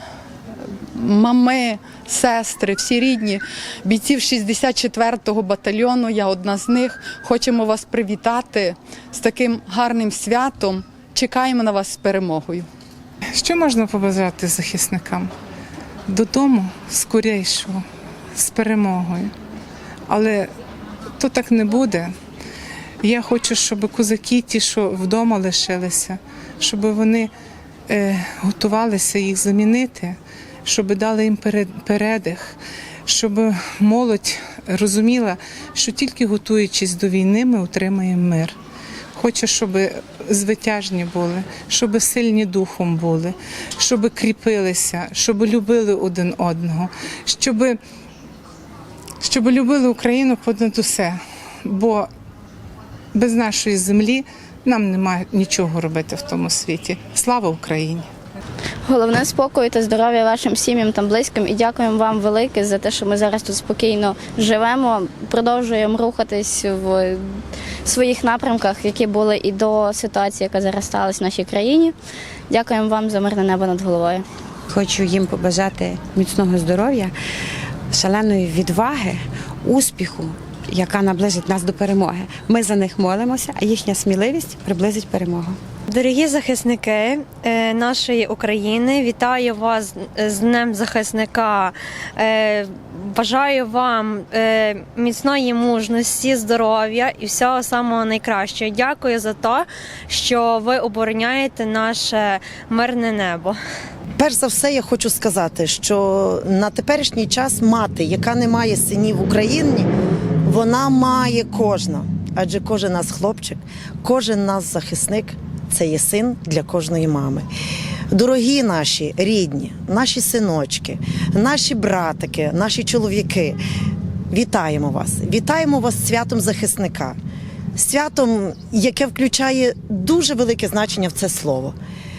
мами, сестри, всі рідні, бійців 64-го батальйону, я одна з них. Хочемо вас привітати з таким гарним святом. Чекаємо на вас з перемогою. Що можна побажати захисникам? Додому скорейшого, з перемогою. Але то так не буде. Я хочу, щоб козаки, ті, що вдома лишилися, щоб вони е, готувалися їх замінити, щоб дали їм передих, щоб молодь розуміла, що тільки готуючись до війни, ми отримаємо мир. Хочу, щоб звитяжні були, щоб сильні духом були, щоб кріпилися, щоб любили один одного, щоб, щоб любили Україну понад усе. Бо без нашої землі нам немає нічого робити в тому світі. Слава Україні! Головне спокою та здоров'я вашим сім'ям та близьким. І дякуємо вам велике за те, що ми зараз тут спокійно живемо. Продовжуємо рухатись в своїх напрямках, які були і до ситуації, яка зараз сталася в нашій країні. Дякуємо вам за мирне небо над головою. Хочу їм побажати міцного здоров'я, шаленої відваги, успіху, яка наближить нас до перемоги. Ми за них молимося, а їхня сміливість приблизить перемогу. Дорогі захисники е, нашої України, вітаю вас з Днем захисника. Е, Бажаю вам е, міцної мужності, здоров'я і всього самого найкращого. Дякую за те, що ви обороняєте наше мирне небо. Перш за все, я хочу сказати, що на теперішній час мати, яка не має синів в Україні, вона має кожна. Адже кожен нас хлопчик, кожен нас захисник це є син для кожної мами. Дорогі наші рідні, наші синочки, наші братики, наші чоловіки, вітаємо вас! Вітаємо вас святом захисника, святом, яке включає дуже велике значення в це слово.